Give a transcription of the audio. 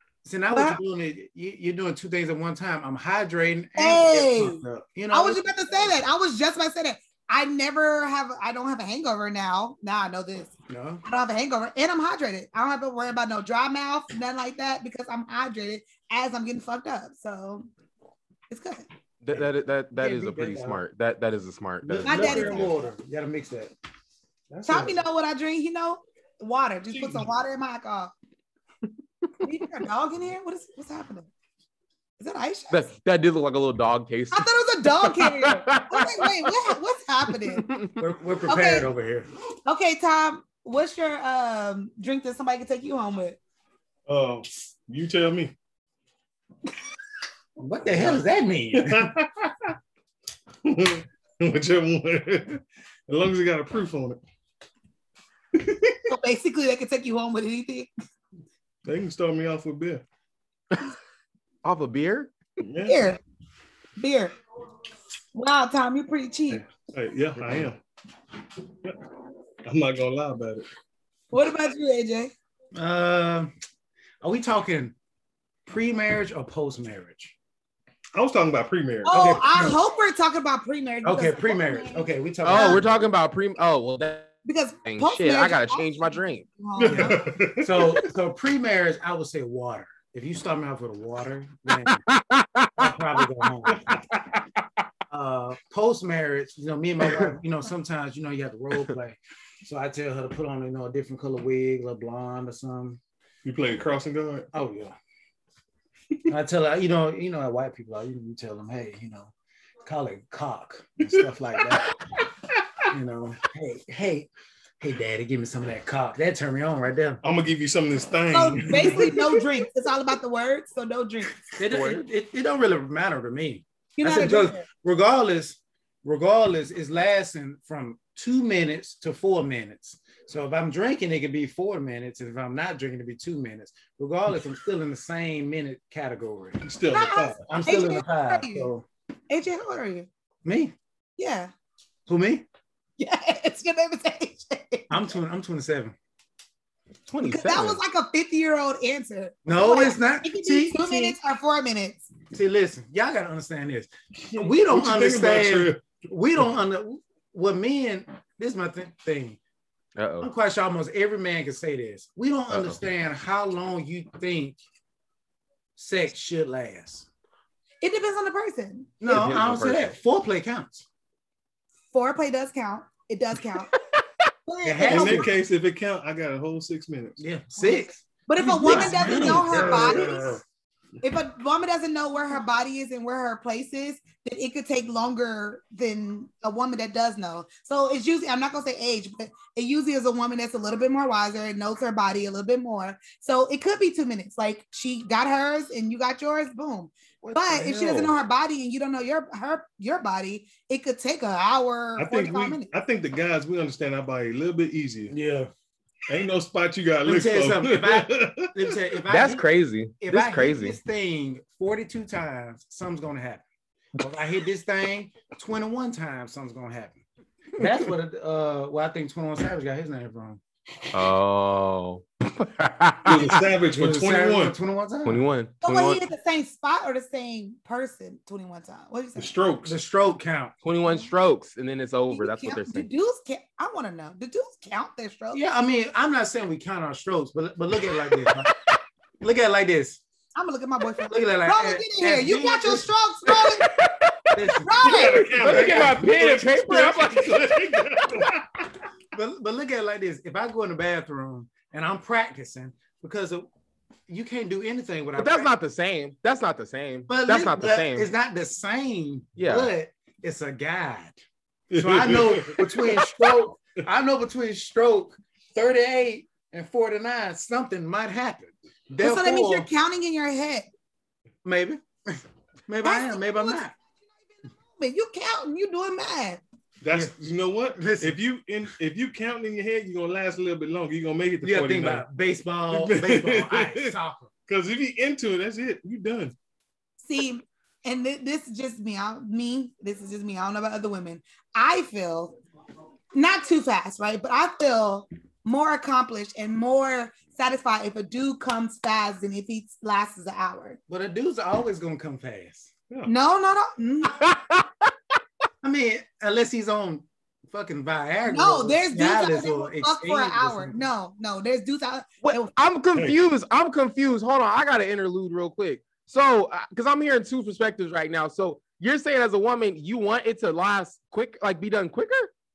see, now but what you're doing is you, you're doing two things at one time. I'm hydrating. And Hey. getting fucked up. you know, I was just about to say that. I was just about to say that. I never have. I don't have a hangover now. Now I know this. No. I don't have a hangover, and I'm hydrated. I don't have to worry about no dry mouth, nothing like that, because I'm hydrated as I'm getting fucked up. So it's good. That that that that Yeah, is a beat pretty that down. smart. That that is a smart. that is My a daddy liquor smart and said- move. water. You gotta mix that. That's Tommy it. know what I drink. He know water. Just put some water in my alcohol. you got a dog in here? What is what's happening? Is that Aisha? That that did look like a little dog taste. I thought it was a dog carrier. I was like, wait, what, what's happening? We're, we're prepared Okay. over here. Okay, Tom, what's your um drink that somebody can take you home with? Uh, you tell me. What the hell does that mean? Whichever one, as long as it got a proof on it, So basically, they can take you home with anything. they can start me off with beer. Off a beer? Yeah, Beer, beer. Wow, Tom, you're pretty cheap. Hey, yeah, I am. I'm not gonna lie about it. What about you, AJ? uh, are we talking pre-marriage or post-marriage? I was talking about pre-marriage. Oh, Okay, I no. hope we're talking about pre-marriage. Okay, because- pre-marriage. Okay, we talking. Oh, we're talking about pre. Oh well, that Because dang shit. post-marriage- I gotta change my drink. Oh, so so pre-marriage, I would say water. If you start me off with a water, then I'll probably go home. Uh, post-marriage, you know, me and my wife, you know, sometimes you know you have to role play. So I tell her to put on, you know, a different color wig, a blonde or something. you played crossing guard. Oh yeah. And I tell her, you know, you know how white people are. You, you tell them, hey, you know, call it cock and stuff like that. you know, hey, hey, hey, daddy, give me some of that cock. That turned me on right there. I'm gonna give you some of this thing. So basically, no drinks. It's all about the words. So no drinks. It, it, it, it don't really matter to me. You're That's not a a joke. drinker. Regardless, regardless, it's lasting from two minutes to four minutes. So if I'm drinking, it could be four minutes, and if I'm not drinking, it could be two minutes. Regardless, I'm still in the same minute category. I'm still a five. I'm still in the five. So AJ, how old are you? me, Yeah. who me? Yeah, it's your name is AJ. I'm 20, I'm 27. Because that was Twenty-seven. like a 50 year old answer. No, it's not. It could See, be two see, minutes or four minutes. see, listen, y'all gotta understand this. We don't What you think about, understand. Trev? We don't under what men. This is my thi- thing. Uh I'm oh. quite sure almost every man can say this. We don't Uh-oh. understand how long you think sex should last. It depends on the person. No, Depends I on don't say that. Foreplay counts. Foreplay does count. It does count. But, It if has In a- to. that case, if it count, I got a whole six minutes. Yeah, six. but if a woman doesn't know her body, if a woman doesn't know where her body is and where her place is, then it could take longer than a woman that does know. So it's usually, I'm not gonna say age, but it usually is a woman that's a little bit more wiser and knows her body a little bit more. So it could be two minutes. Like she got hers and you got yours, boom. What But the if she doesn't hell? know her body and you don't know your her your body, it could take an uh, hour, I think 45 we, minutes. I think the guys we understand our body a little bit easier. Yeah. Ain't no spot you gotta Let me look tell you for. something, if I- Let me tell you, if I that's hit- crazy. If I That's hit crazy. this thing 42 times, something's gonna happen. Or if I hit this thing 21 times, something's gonna happen. That's what uh well I think 21 Savage got his name from. Oh. It was a savage It for was Savage 21. 21 times. 21. But was he 21, at the same spot or the same person 21 times? What The is it? strokes. The stroke count. 21 strokes, and then it's over. That's what they're saying. Do dudes count? I want to know. Do dudes count their strokes? Yeah, I mean, I'm not saying we count our strokes, but but look at it like this. right? look at it like this. I'm gonna look at my boyfriend. Look at it like Roland, at- get in here. at You being- got your strokes, Roland. listen, Roland. Let me get my pen and paper. I'm but but look at it like this. If I go in the bathroom and I'm practicing because of, you can't do anything without But that's not the same. That's not the same. But that's li- not the but same. It's not the same. Yeah. But it's a guide. So I know between stroke, I know between stroke 38 and 49, something might happen. So Therefore, that means you're counting in your head. maybe, maybe I am, maybe I'm not. But you counting, you doing math. That's you know what? Listen. If you in if you counting in your head, you're gonna last a little bit longer. You're gonna make it to You gotta think 49. about baseball, baseball, ice, soccer. Because if you into it, that's it. You done. See, and thi- this is just me. I, me, this is just me. I don't know about other women. I feel not too fast, right? But I feel more accomplished and more satisfied if a dude comes fast than if he lasts an hour. But the dudes are always gonna come fast. No, no, no. Mm. I mean, unless he's on fucking Viagra. No, or there's dudes out Cialis there that or will fuck for an Xtandi or hour. something. No, no, there's dudes out. What? I'm confused. I'm confused. Hold on. I got to interlude real quick. So, because I'm hearing two perspectives right now. So, you're saying as a woman, you want it to last quick, like be done quicker?